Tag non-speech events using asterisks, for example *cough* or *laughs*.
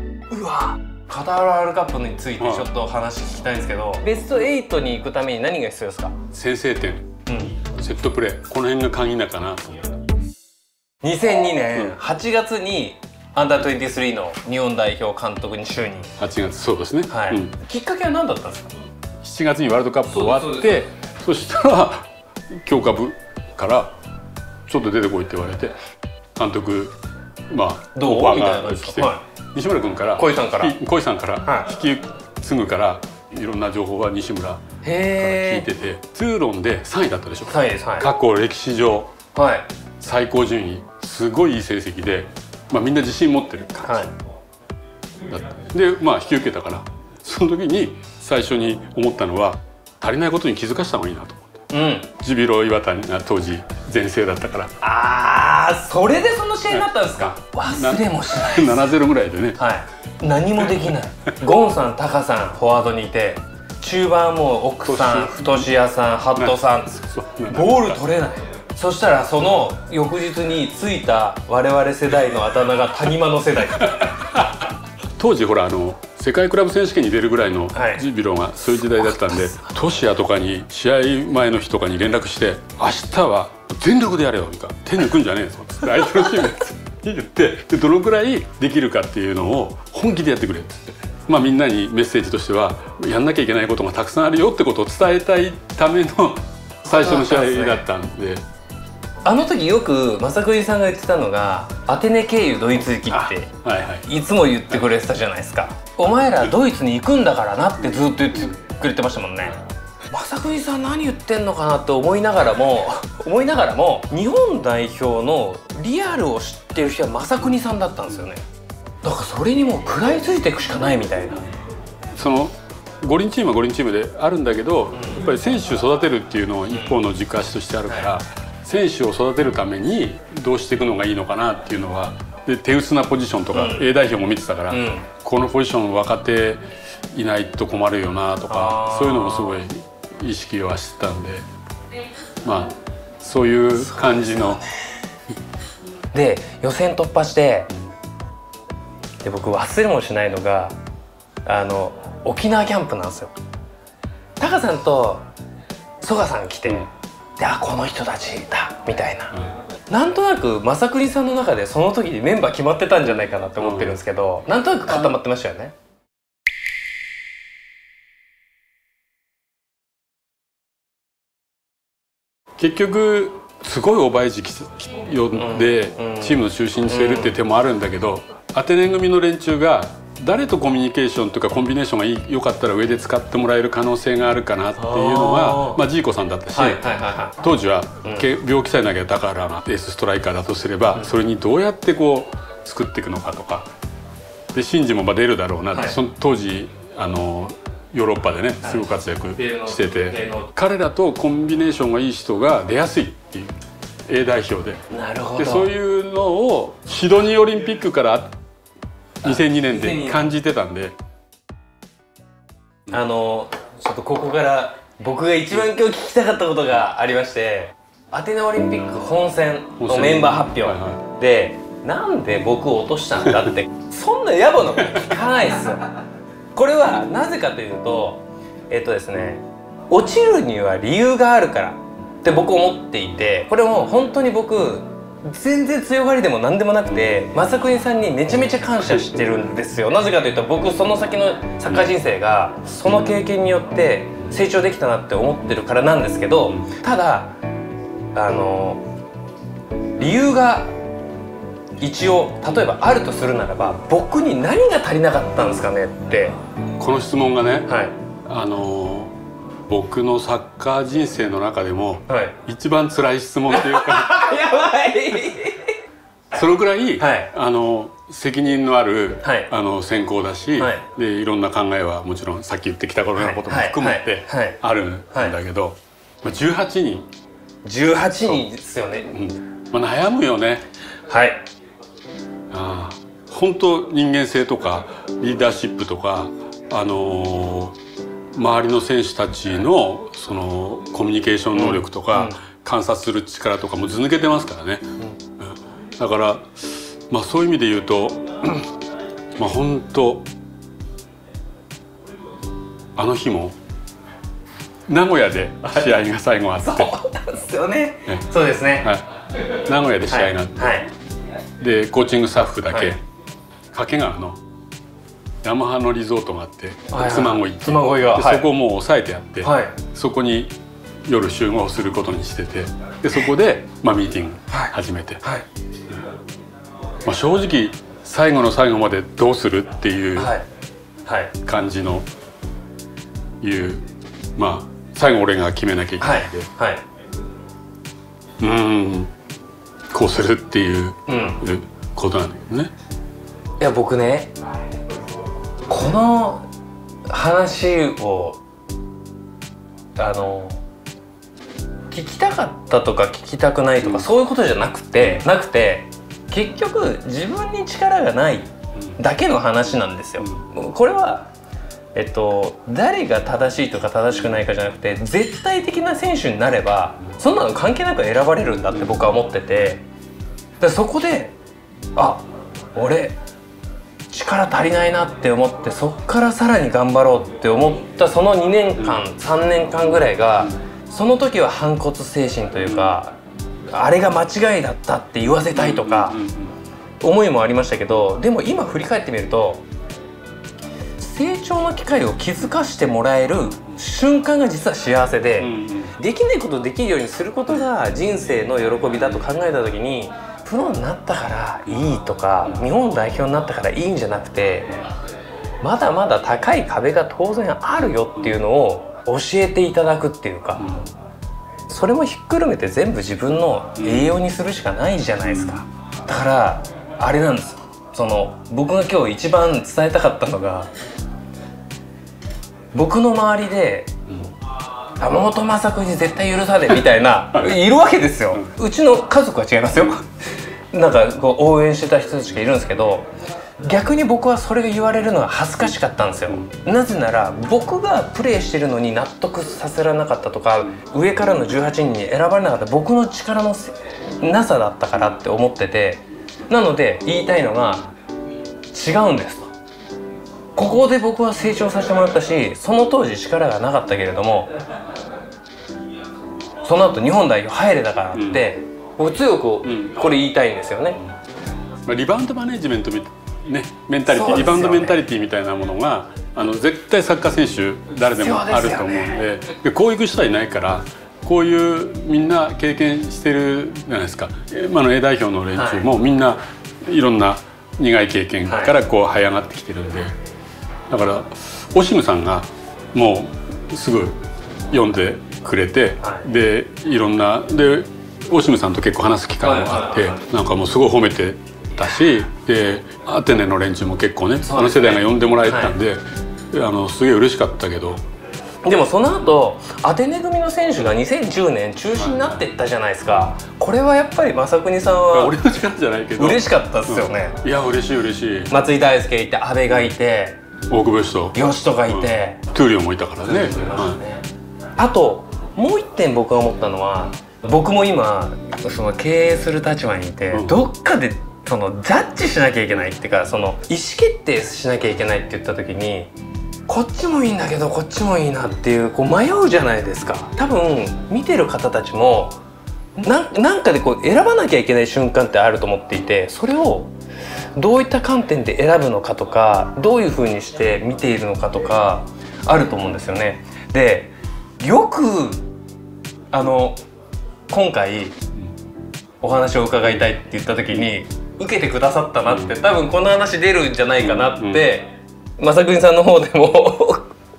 うわカタールワールドカップについてちょっと話聞きたいんですけど、ベスト8に行くために何が必要ですか？先制点。うん。セットプレー。この辺が鍵だかな。と思って2002年うん。8月にアンダー23の日本代表監督に就任。8月そうですね、はい、うん、きっかけは何だったんですか？7月にワールドカップ終わってそしたら強化部からちょっと出てこいって言われて監督まあどう？が来て、は西村君から小井さんから。ひ小井さんからはい。引き継ぐからいろんな情報は西村から聞いへてて通論で3位だったでしょ？はい。過去歴史上はい。最高順位すごいいい成績で、まあ、みんな自信持ってるだった、でまあ引き受けたから。その時に最初に思ったのは足りないことに気づかせた方がいいなと思ってうん。ジュビロ磐田が当時全盛だったから。あーそれでその試合になったんですか？忘れもしない7-0ぐらいでね。はい。何もできない。*laughs* ゴンさんタカさんフォワードにいて中盤はもう奥さん太志屋さんハットさん。ボール取れないそしたらその翌日についた我々世代のあだ名が谷間の世代。*laughs* 当時ほらあの世界クラブ選手権に出るぐらいのはい。ジュビロがそういう時代だったんでトシヤとかに試合前の日とかに連絡して「明日は全力でやれよ」みたいな。手抜くんじゃねえぞ」つって相手のチームに言ってでどのくらいできるかっていうのを本気でやってくれっつって。まあ、みんなにメッセージとしてはやんなきゃいけないことがたくさんあるよってことを伝えたいための最初の試合だったんであの時よく正栗さんが言ってたのがアテネ経由ドイツ行きあってはいつも言ってくれてたじゃないですか。お前らドイツに行くんだからなってずっと言ってくれてましたもんね。正栗さん何言ってんのかなって思いながらも *laughs* 思いながらも日本代表のリアルを知ってる人は正栗さんだったんですよね。だからそれにもう食らいついていくしかないみたいな。その五輪チームは五輪チームであるんだけど、やっぱり選手を育てるっていうのは一方の軸足としてあるから、選手を育てるためにどうしていくのがいいのかなっていうのはで手薄なポジションとか、うん。A 代表も見てたから、うん。このポジション若手いないと困るよなとかそういうのもすごい意識はしてたんでまあそういう感じので予選突破してで僕忘れもしないのがあの沖縄キャンプなんですよ。タカさんと曽我さん来て、うんであこの人たちだみたいな、なんとなく正栗さんの中でその時にメンバー決まってたんじゃないかなって思ってるんですけど、なんとなく固まってましたよね。結局すごいオーバーエイジ呼んでうん。チームの中心に据えるっていう手もあるんだけど、アテネ組の連中が誰とコミュニケーションというかコンビネーションがいい良かったら上で使ってもらえる可能性があるかなっていうのあー。がまあ、ジーコさんだったし、当時は、病気さえなきゃだからがエースストライカーだとすれば、それにどうやってこう作っていくのかとか。でシンジもまあ出るだろうなって、はい。その当時あのヨーロッパでねすごい活躍してて、彼らとコンビネーションがいい人が出やすいっていう A 代表で。いなるほど。でそういうのをシドニーオリンピックから2002年2002で年。感じてたんで。あのちょっとここから僕が一番今日聞きたかったことがありましてアテネオリンピック本戦のメンバー発表。はいはでなんで僕を落としたんだって *laughs* そんな野暮なこと聞かないですよ。これはなぜかというとえっとですね落ちるには理由があるからって僕思っていてこれも本当に僕全然強がりでも何でもなくて正邦さんにめちゃめちゃ感謝してるんですよ。なぜかというと僕その先のサッカー人生がその経験によって成長できたなって思ってるからなんですけどただあの理由が一応例えばあるとするならば僕に何が足りなかったんですかねって。この質問がねはい。あの僕のサッカー人生の中でもはい。一番辛い質問っていうかばい。そのぐらい、はい。あの責任のある、はい。あの選考だし、はい。でいろんな考えはもちろんさっき言ってきたことのことも含めてあるんだけど、まあ、18人、18人ですよね。うん。まあ、悩むよね。はい。ああ本当人間性とかリーダーシップとかあのー周りの選手たちのそのコミュニケーション能力とか、うん。うん観察する力とかもず抜けてますからね、うん。だから、まあ、そういう意味で言うと *clears throat* まあ本当あの日も名古屋で試合が最後あって、そうなんですよね。えそうですね。はい、名古屋で試合があって、はい。でコーチングスタッフだけ、はい。掛川のヤマハのリゾートがあってはいはい妻恋妻恋がそこをもう抑えてやって、はい。そこに夜集合することにしててでそこで、まあ、ミーティングはい。始めて、はい。まあ、正直最後の最後までどうするっていうはい。はい。感じのいうまあ最後俺が決めなきゃいけはないいんで、はい。うん。こうするっていううん。ことなんだけどね。いや僕ねこの話をあの聞きたかったとか聞きたくないとか、そういうことじゃなくてなくて結局自分に力がないだけの話なんですよ。これはえっと、誰が正しいとか正しくないかじゃなくて絶対的な選手になればそんなの関係なく選ばれるんだって僕は思ってて。でそこであ俺力足りないなって思ってそっからさらに頑張ろうって思ったその2年間3年間ぐらいがその時は反骨精神というかあれが間違いだったって言わせたいとか思いもありましたけどでも今振り返ってみると成長の機会を気づかしてもらえる瞬間が実は幸せで。できないことをできるようにすることが人生の喜びだと考えた時にプロになったからいいとか日本代表になったからいいんじゃなくてまだまだ高い壁が当然あるよっていうのを教えていただくっていうかそれもひっくるめて全部自分の栄養にするしかないじゃないですか。だからあれなんですその僕が今日一番伝えたかったのが僕の周りで山本昌君に絶対許さねえみたいな *laughs* いるわけですよ。うちの家族は違いますよ。なんかこう応援してた人たちがいるんですけど逆に僕はそれが言われるのが恥ずかしかったんですよ。なぜなら僕がプレーしてるのに納得させられなかったとか上からの18人に選ばれなかった僕の力のせなさだったからって思っててなので言いたいのが違うんですと。ここで僕は成長させてもらったしその当時力がなかったけれどもその後日本代表入れたからって、僕強くんこれ言いたいんですよね。まあ、リバウンドマネジメントみねメンタリティ、ね。リバウンドメンタリティみたいなものがあの絶対サッカー選手誰でもあると思うんででこういう人はいないからこういうみんな経験してるじゃないですか。今の A 代表の連中もみんないろんな苦い経験からこう這い上がってきてるんで。だからオシムさんがもうすぐ読んでくれて、はい。でいろんなでオシムさんと結構話す機会もあって、はいはい。なんかもうすごい褒めてたしでアテネの連中も結構ねね。あの世代が呼んでもらえてたんで、あのすげえ嬉しかったけど。でもその後アテネ組の選手が2010年中止になっていったじゃないですか。これはやっぱり正邦さんは俺の力じゃないけど。嬉しかったですよね、いや嬉しい嬉しい。松井大輔いて阿部がいて。大久保嘉人。吉人がいて、トゥーリオもいたからね。いましたね。あともう一点僕が思ったのは僕も今その経営する立場にいて、うん。どっかでそのジャッジしなきゃいけないっていうかその意思決定しなきゃいけないって言った時にこっちもいいんだけどこっちもいいなっていうこう迷うじゃないですか多分見てる方たちもなんなんかでこう選ばなきゃいけない瞬間ってあると思っていてそれをどういった観点で選ぶのかとかどういうふうにして見ているのかとかあると思うんですよね。でよくあの今回お話を伺いたいって言った時に受けてくださったなって多分この話出るんじゃないかなって正邦さんの方でも